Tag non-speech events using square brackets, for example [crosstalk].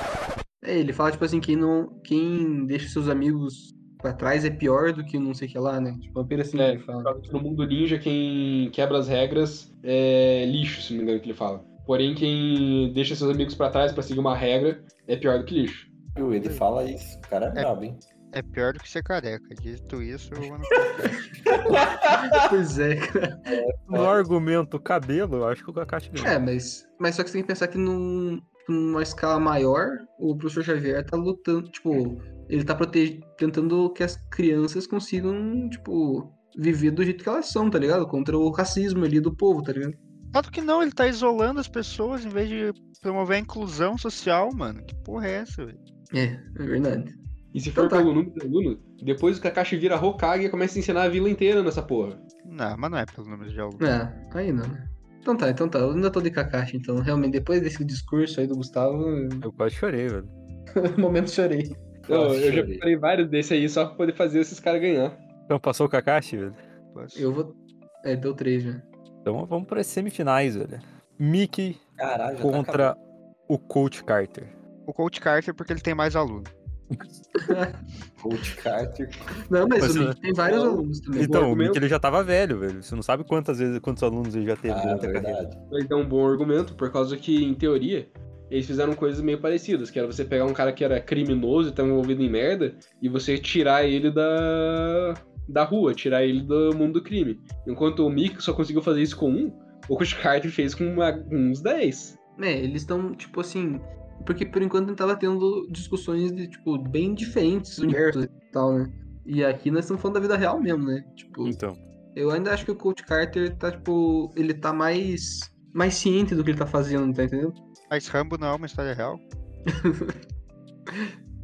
É, ele fala, tipo assim, quem não. Quem deixa seus amigos pra trás é pior do que não sei o que lá, né? Tipo, apenas assim É. que ele fala. Claro que No mundo ninja, quem quebra as regras é lixo, se não me engano que ele fala. Porém, quem deixa seus amigos pra trás pra seguir uma regra é pior do que lixo. Viu? Ele fala isso. O cara é brabo, hein? É pior do que ser careca. Dito isso, eu não... Pois é, cara. No argumento cabelo, eu acho que o Kakashi ganha. É, mas. Mas só que você tem que pensar que num, numa escala maior, o professor Xavier tá lutando, tipo, ele tá protege... tentando que as crianças consigam, tipo, viver do jeito que elas são, tá ligado? Contra o racismo ali do povo, tá ligado? [laughs] Claro que não, ele tá isolando as pessoas em vez de promover a inclusão social, mano. Que porra é essa, velho? É, é verdade. E se for Então tá. pelo número de aluno, depois o Kakashi vira Hokage e começa a ensinar a vila inteira nessa porra. Não, mas não é pelo número de alunos. É, aí não, né? Então tá, então tá. Eu ainda tô de Kakashi, então. Realmente, depois desse discurso aí do Gustavo, [laughs] Eu quase chorei, velho. no momento chorei. Eu, eu já Chorei. comprei vários desses aí só pra poder fazer esses caras ganhar. Então passou o Kakashi, velho. Eu vou. É, deu três já. Então vamos para as semifinais, velho. Mickey Caralho, já tá contra o Coach Carter. O Coach Carter, porque ele tem mais aluno. acabando. Coach Carter. Não, Mas, mas, o Mickey tem vários eu- alunos também. Então, o argumento- Mickey ele já tava velho, velho. Você não sabe quantas vezes, quantos alunos ele já teve né? Ah, durante a carreira. verdade. Mas dá um bom argumento, por causa que, em teoria, eles fizeram coisas meio parecidas, que era você pegar um cara que era criminoso e tava envolvido em merda, e você tirar ele da. da rua, tirar ele do mundo do crime. Enquanto o Mick só conseguiu fazer isso com um, o Coach Carter fez com uma- uns 10. É, eles estão, tipo assim. Porque por enquanto a gente tava tendo discussões de, tipo, bem diferentes universos e tal, né? E aqui nós estamos falando da vida real mesmo, né? Tipo, Então, eu ainda acho que o Coach Carter tá, tipo. Ele tá mais. Mais ciente do que ele tá fazendo, tá entendendo? Mas Rambo não é uma história real.